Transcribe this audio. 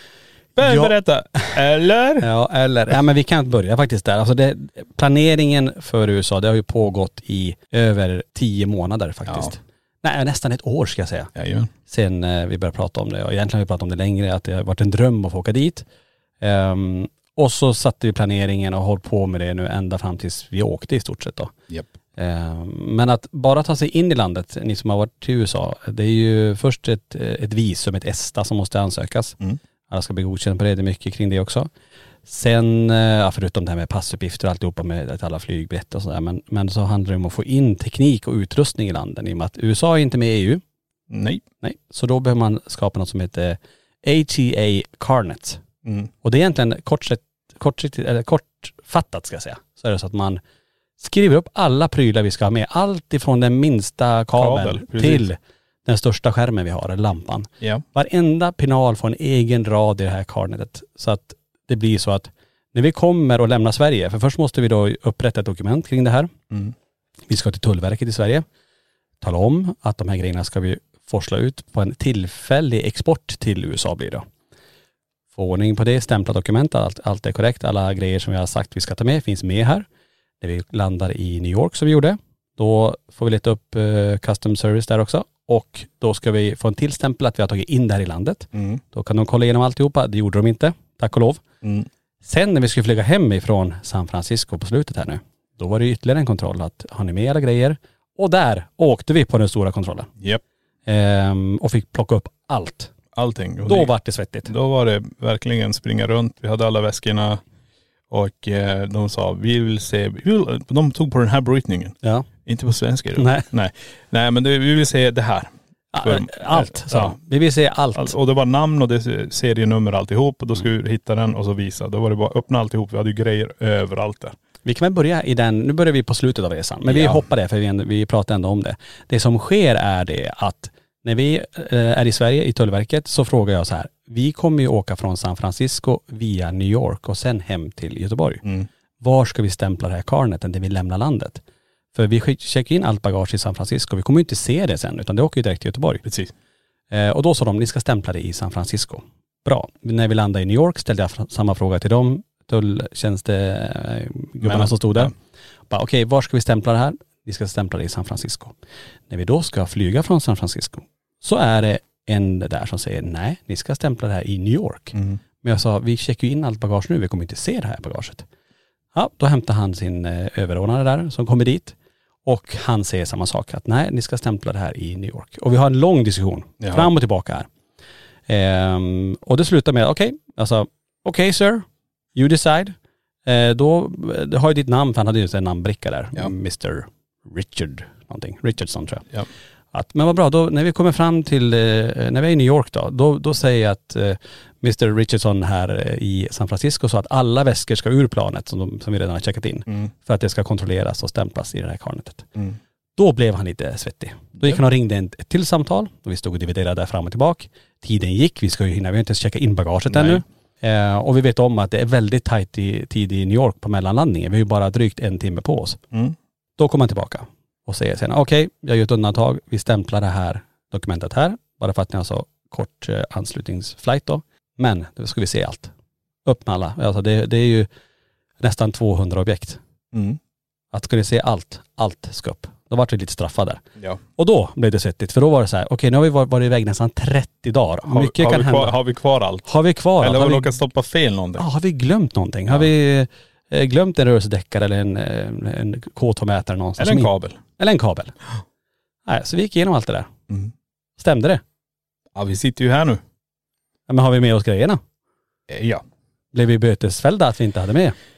Ben, Ja. berätta. Eller? Ja eller, ja men vi kan börja faktiskt där. Alltså det, planeringen för USA det har ju pågått i över tio månader faktiskt. Nej nästan ett år ska jag säga. Jajamän. sen eh, vi började prata om det. Och egentligen har vi pratat om det längre, att det har varit en dröm att få åka dit. Ehm, och så satte vi planeringen och har hållit på med det nu ända fram tills vi åkte i stort sett då. Japp. Ehm, men att bara ta sig in i landet, ni som har varit till USA, det är ju först ett, eh, ett visum, ett ESTA som måste ansökas. Mm. Alla ska bli godkända på det, det är mycket kring det också. Sen, eh, ja, förutom det här med passuppgifter och alltihopa med att alla flygbiljetter och sådär, men, men så handlar det om att få in teknik och utrustning i landen i och med att USA är inte med i E EU. Nej. Nej, så då behöver man skapa något som heter ATA Carnet. Mm. Och det är egentligen kortsiktigt, kortsiktigt, eller kortfattat ska jag säga, så är det så att man skriver upp alla prylar vi ska ha med. Allt ifrån den minsta kabeln Kabel, precis. till den största skärmen vi har, eller lampan. Ja. Varenda pinal får en egen rad i det här karnetet. Så att det blir så att när vi kommer och lämnar Sverige, för först måste vi då upprätta ett dokument kring det här. Mm. Vi ska till Tullverket i Sverige, tala om att de här grejerna ska vi forsla ut på en tillfällig export till USA blir det. då. Få ordning på det, stämpla dokument, allt, allt är korrekt, alla grejer som vi har sagt vi ska ta med finns med här. När vi landar i New York som vi gjorde, då får vi leta upp eh, custom service där också och då ska vi få en tillstämpel att vi har tagit in det här i landet. Mm. Då kan de kolla igenom alltihopa, det gjorde de inte, tack och lov. Mm. Sen när vi skulle flyga hem ifrån San Francisco på slutet här nu, då var det ytterligare en kontroll att har ni med era grejer? Och där åkte vi på den stora kontrollen Japp. ehm, och fick plocka upp allt. Allting. Och Då det- var det svettigt. Då var det verkligen springa runt. Vi hade alla väskorna och eh, de sa vi vill se, vi vill, de tog på den här brytningen. Ja. Inte på svenska då. Nej. Nej. Nej men det, vi vill se det här. För- Allt, sa Ja. Alltså. de. Vi vill se allt. Allt. Och det var namn och det serienummer alltihop och då skulle vi hitta den och så visa. Då var det bara att öppna alltihop. Vi hade ju grejer överallt där. Vi kan väl börja i den, nu börjar vi på slutet av resan, men vi Ja. hoppar det för vi, ändå- vi pratar ändå om det. Det som sker är det att när vi eh, är i Sverige, i Tullverket, så frågar jag så här, vi kommer ju åka från San Francisco via New York och sen hem till Göteborg. Mm. Var ska vi stämpla det här karnet när vi lämnar landet? För vi skick- checkar in allt bagage i San Francisco, vi kommer ju inte se det sen, utan det åker ju direkt till Göteborg. Precis. Eh, och då sa de, ni ska stämpla det i San Francisco. Bra. När vi landade i New York ställde jag fr- samma fråga till dem, tulltjänstegubbarna Men- som stod där. ja. Bara, Okej, var ska vi stämpla det här? Vi ska stämpla det i San Francisco. När vi då ska flyga från San Francisco så är det en där som säger, nej, ni ska stämpla det här i New York. Men jag sa, vi checkar ju in allt bagage nu, vi kommer inte se det här bagaget. Ja, då hämtar han sin eh, överordnade där som kommer dit och han säger samma sak, att nej, ni ska stämpla det här i New York. Och vi har en lång diskussion, Ja. fram och tillbaka här. Ehm, och det slutar med, okej, alltså, okej sir, you decide. Eh, då eh, det har ju ditt namn, för han hade ju en namnbricka där, Ja. Mr Richard någonting, Richardson tror jag. Ja. Att, men vad bra, då, när vi kommer fram till, eh, när vi är i New York då, då, då säger jag att eh, Mr Richardson här eh, i San Francisco sa att alla väskor ska ur planet som, de, som vi redan har checkat in. Mm. För att det ska kontrolleras och stämplas i det här karnetet. Mm. Då blev han lite svettig. Då gick han och ringde en- ett till samtal och vi stod och dividerade där fram och tillbaka. Tiden gick, vi ska ju hinna, vi har inte ens checkat in bagaget Nej. ännu. Eh, och vi vet om att det är väldigt tajt i, tid i New York på mellanlandningen. Vi har ju bara drygt en timme på oss. Mm. Då kommer han tillbaka och säger sen, okej, jag gör ett undantag, vi stämplar det här dokumentet här, bara för att ni har så kort eh, anslutningsflight då. Men då ska vi se allt. Upp med alla. Alltså det, det är ju nästan 200 objekt. Mm. Att ska ni se allt, allt ska upp. Då vart vi lite straffade. Ja. Och då blev det svettigt, för då var det så här, okej nu har vi varit, varit iväg nästan 30 dagar. Har, vi- Mycket har kan vi hända. Kvar, har vi kvar allt? har vi kvar Eller allt? har vi Har vi råkat stoppa fel någonting? Ja, har vi glömt någonting? Har vi eh, glömt en rörelsedäckare eller en, eh, en K2-mätare någonstans? Eller en som in- kabel? Eller en kabel. Nej, så vi gick igenom allt det där. Mm. Stämde det? Ja vi sitter ju här nu. Ja, men har vi med oss grejerna? Eh, Ja. Blev vi bötesfällda att vi inte hade med?